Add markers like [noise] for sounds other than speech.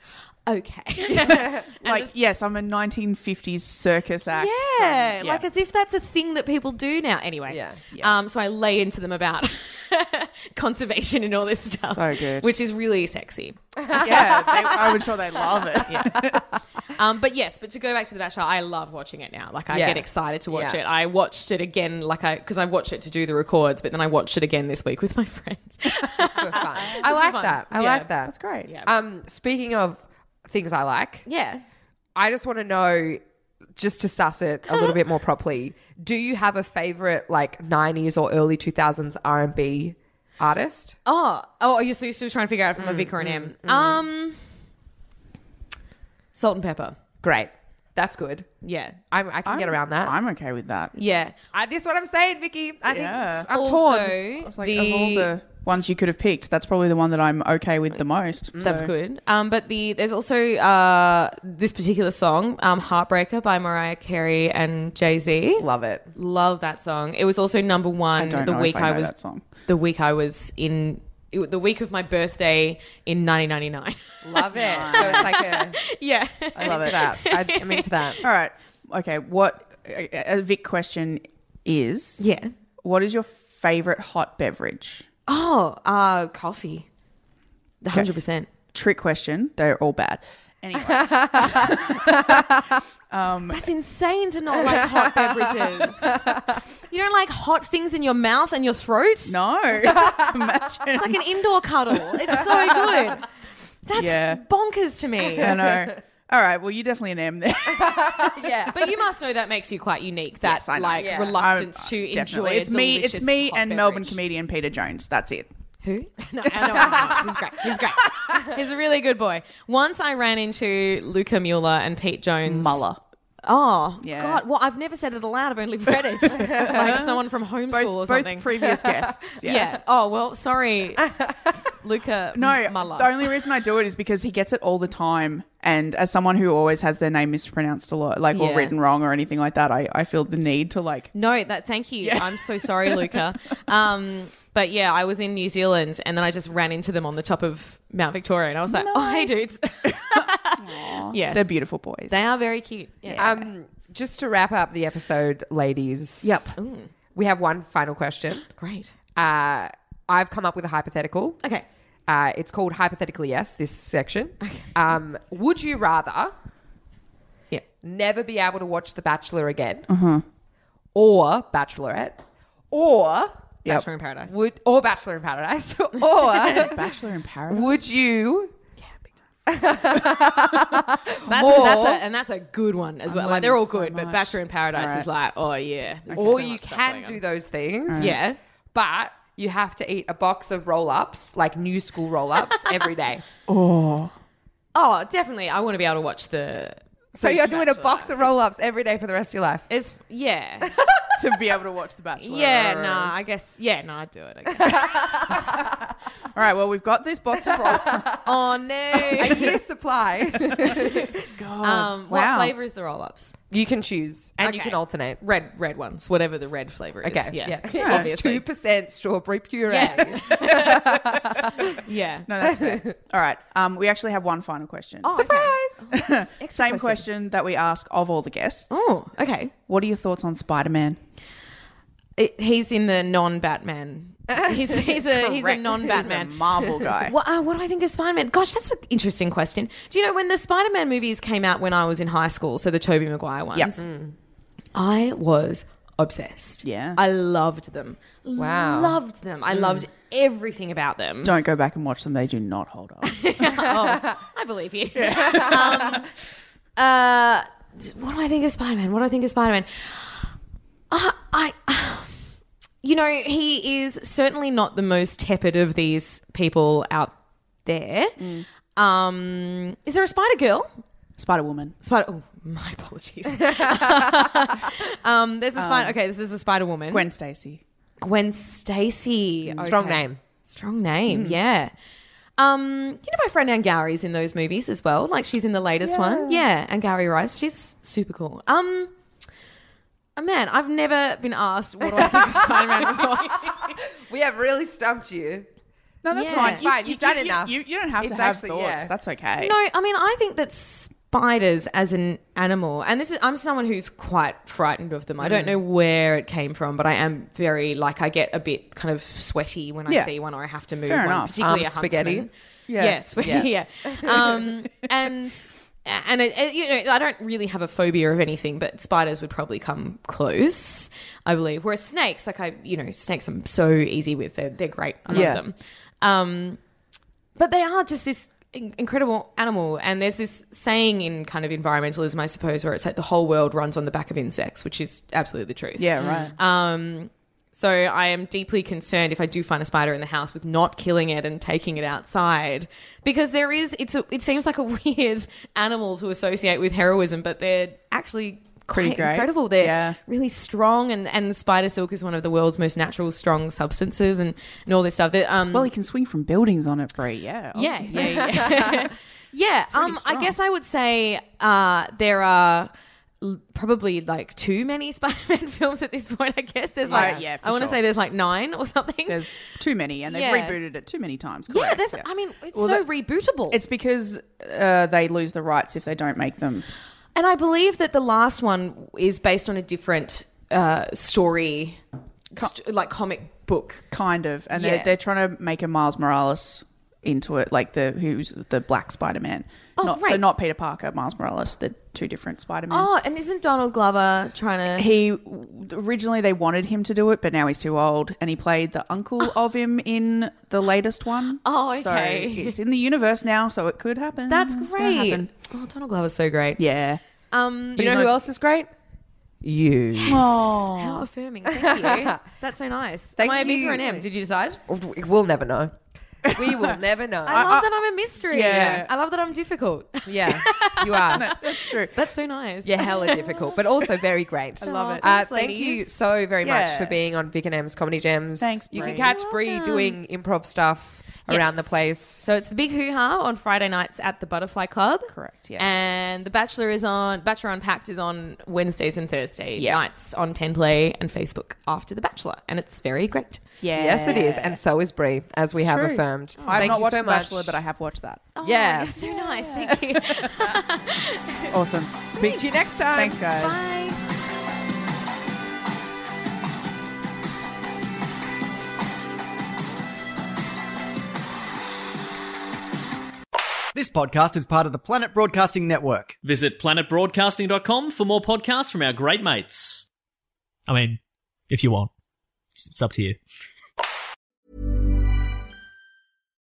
Okay. [laughs] Like yes, I'm a 1950s circus act. Yeah, from- like as if that's a thing that people do now. Anyway, Yeah. Um, so I lay into them about [laughs] conservation and all this stuff, So good. which is really sexy. yeah. They, I'm sure they love [laughs] it. Um, but yes, but to go back to The Bachelor, I love watching it now. Like I Yeah. get excited to watch Yeah. it. I watched it again, like I because I watch it to do the records, but then I watched it again this week with my [laughs] [laughs] friends. Just for fun. I like fun. that. I Yeah. like that. That's great. Yeah. Um, speaking of things I like, yeah. I just want to know, just to suss it a little bit more properly, do you have a favorite like '90s or early 2000s R&B artist? Oh, oh, you're, so you're still trying to figure out Mm, from a Vicar and M. Um, salt and pepper. Great, that's good. Yeah, I'm, I can get around that. I'm okay with that. yeah. I, this is what I'm saying, Vicky. I Yeah. think I'm torn. also, It's like the- of all the ones you could have picked, that's probably the one that I'm okay with the most. That's so- good. Um, but the there's also uh, this particular song, um, "Heartbreaker" by Mariah Carey and Jay Z. Love it. Love that song. It was also number one don't the know week if I I, know was that song. the week I was in it, was the week of my birthday in 1999. Love it. So it's like a [laughs] yeah, I'm into that. I, I'm into that. All right. Okay. What a a Vic question is? Yeah. What is your favorite hot beverage? Oh, uh, coffee. 100. percent Trick question. They're all bad. [laughs] Anyway, That's insane to not like hot beverages. [laughs] you don't like hot things in your mouth and your throat. no. [laughs] Imagine. It's like an indoor cuddle. It's so [laughs] good. That's Yeah. bonkers [laughs] to me. I know. All right. Well, you're definitely an [laughs] M there. Yeah. But you must know that makes you quite unique. That I know. uh, like Yeah. reluctance to enjoy. Definitely. a It's me. It's delicious me hot and beverage. Melbourne comedian Peter Jones. That's it. Who? No, I know I know. He's great. [laughs] He's great. He's a really good boy. Once I ran into Luca Mueller and Pete Jones. Oh, Yeah. God. Well, I've never said it aloud. I've only read [laughs] it. like someone from homeschool or Both, something. both previous [laughs] guests. Yes. Yeah. Oh, well, sorry, [laughs] Luca No, Muller. the only reason I do it is because he gets it all the time. And as someone who always has their name mispronounced a lot, like Yeah. or written wrong or anything like that, I, I feel the need to like. No, that. Thank you. I'm so sorry, Luca. Um, but yeah, I was in New Zealand, and then I just ran into them on the top of Mount Victoria, and I was like, "Oh, hey, [laughs] dudes." yeah, They're they're, beautiful boys. very cute. Yeah. Um, just to wrap up the episode, ladies. Yep. We have one final question. Mm, Great. Uh, I've come up with a hypothetical. Okay. Uh, it's called hypothetically yes. This section. Um, would you rather Yeah. Uh-huh. never be able to watch The Bachelor again, or Bachelorette, or Yep. Bachelor in Paradise. would or Bachelor in Paradise, [laughs] [laughs] or Bachelor in Paradise. would you? That's, a, Or- that's a, and that's a good one as well. like they're all so good, but much. Bachelor in Paradise All is like, oh yeah. there's Or so you much stuff can going do on. those things. Yeah. but you have to eat a box of roll ups, like new school roll ups, every [laughs] day. Oh, definitely. I want to be able to watch the. So you're doing a box of roll ups every day for the rest of your life. It's [laughs] yeah, to be able to watch The Bachelor. yeah. Nah, I guess yeah. Nah, I'd do it. I guess. All right. Well, we've got this box of roll. [laughs] oh no. A year's supply. wow. Um, What flavor is the roll ups? [laughs] you can choose and you Okay. can alternate. Red, red ones, whatever the red flavor is. Okay. yeah, Yeah. It's obviously. two percent strawberry puree. [laughs] Yeah. [laughs] yeah. no, that's fair. All right. Um, we actually have one final question. Surprise. [laughs] Same question. that we ask of all the guests. Oh, okay. What are your thoughts on Spider Man? it- he's in the [laughs] non-Batman. He's he's a he's a Correct. non-Batman. He's a Marvel guy. Well, uh, [laughs] what do I think of Spider Man? Gosh, that's an interesting question. Do you know when the Spider Man movies came out when I was in high school? So the Tobey Maguire ones. Mm. Yep. I was obsessed. Yeah. I loved them. Wow. Loved them. I loved everything about them. Don't go back and watch them. They do not hold up. oh, I believe you. [laughs] um, uh, d- what do I think of Spider Man? What do I think of Spider Man? Uh, I, [sighs] you know, he is certainly not the most tepid of these people out there. Um, is there a Spider Girl? Spider Woman. Spider. Oh, my [laughs] apologies. um, there's a spider. okay, this is a Spider Woman. Gwen Stacy. Gwen Stacy. Strong Okay. name. Hmm. Strong name, yeah. Um, you know my friend Angari's in those movies as well. Like she's in the latest one, yeah. Angari Rice, she's super cool. Um, uh, man, I've never been asked what do I think of Spider-Man. before. We have really stumped you. No, that's Yeah. fine. It's fine. You've done enough. You, you don't have It's to have actually- thoughts. yeah. That's okay. no, I mean I think that spiders as an animal, and this is I'm someone who's quite frightened of them. I Mm. don't know where it came from, but I am very like I get a bit kind of sweaty when I Yeah. see one or I have to move Fair one, enough. Um, particularly Arm a spaghetti. huntsman. Yeah. Yes. [laughs] Yeah. Um, and and it, it- you know, I don't really have a phobia of anything, but spiders would probably come close, I believe. Whereas snakes, like I, you know, snakes, I'm so easy with. They're they're great. I love Yeah. them. Um, but they are just this in- incredible animal and there's this saying in kind of environmentalism i suppose where it's like the whole world runs on the back of insects which is absolutely the truth Yeah, right. um, so I am deeply concerned if I do find a spider in the house with not killing it and taking it outside because there is it's a, it seems like a [laughs] weird animal to associate with heroism, but they're actually Pretty quite great. incredible. They're Yeah. really strong, and and spider silk is one of the world's most natural strong substances, and and all this stuff. That um, well, he can swing from buildings on it, Brie. Yeah. yeah, yeah, yeah. Oh. [laughs] yeah. Um, I guess I would say uh, there are l- probably like too many [laughs] Spider-Man films at this point. I guess there's like yeah, for I want to sure. say there's like nine or something. There's too many, and they've Yeah. rebooted it too many times. [laughs] yeah, correct, there's. I mean, it's Well, so that- rebootable. It's because uh, they lose the rights if they don't make them. and I believe that the last one is based on a different uh, story, st- like comic book. Kind of, and Yeah. they're, they're trying to make a Miles Morales into it, like the who's the Black Spider Man. Oh, not, So great. not Peter Parker, Miles Morales. They're two different Spider Men. Oh, and isn't Donald Glover trying to? He originally they wanted him to do it, but now he's too old, and he played the [laughs] uncle of him in the latest one. Oh, So okay. it's in the universe now, so it could happen. That's It's gonna great. happen. Oh, Donald Glover's so great. Yeah. Um, You he's know who not- else is great? You. How affirming. Thank [laughs] you. That's so nice. Thank Am I a big you. or an M? Did you decide? We'll never know. We will never know. I love that I'm a mystery. Yeah. I love that I'm difficult. yeah, you are. That's true. [laughs] That's so nice. Yeah, hella difficult, but also very great. I love it. Uh, Thanks, thank you ladies. so very much Yeah. for being on Vic and M's Comedy Gems. Thanks, You can Bree. catch You're Bree welcome. doing improv stuff around the Yes. place. So it's the big hoo ha on Friday nights at the Butterfly Club. Correct, yes. And the Bachelor is on Bachelor Unpacked is on Wednesdays and Thursday Yeah. nights on Ten Play and Facebook after the Bachelor, and it's very great. Yeah. Yes, it is, and so is Bree, as we It's have true. affirmed. I've thank not you watched so The much. Bachelor, but I have watched that. yeah, Yes. Oh, so nice. Thank you. [laughs] Awesome. speak to you next time. Thanks, guys. Bye. This podcast is part of the Planet Broadcasting Network. Visit planetbroadcasting.com for more podcasts from our great mates. I mean, if you want, it's, it's up to you.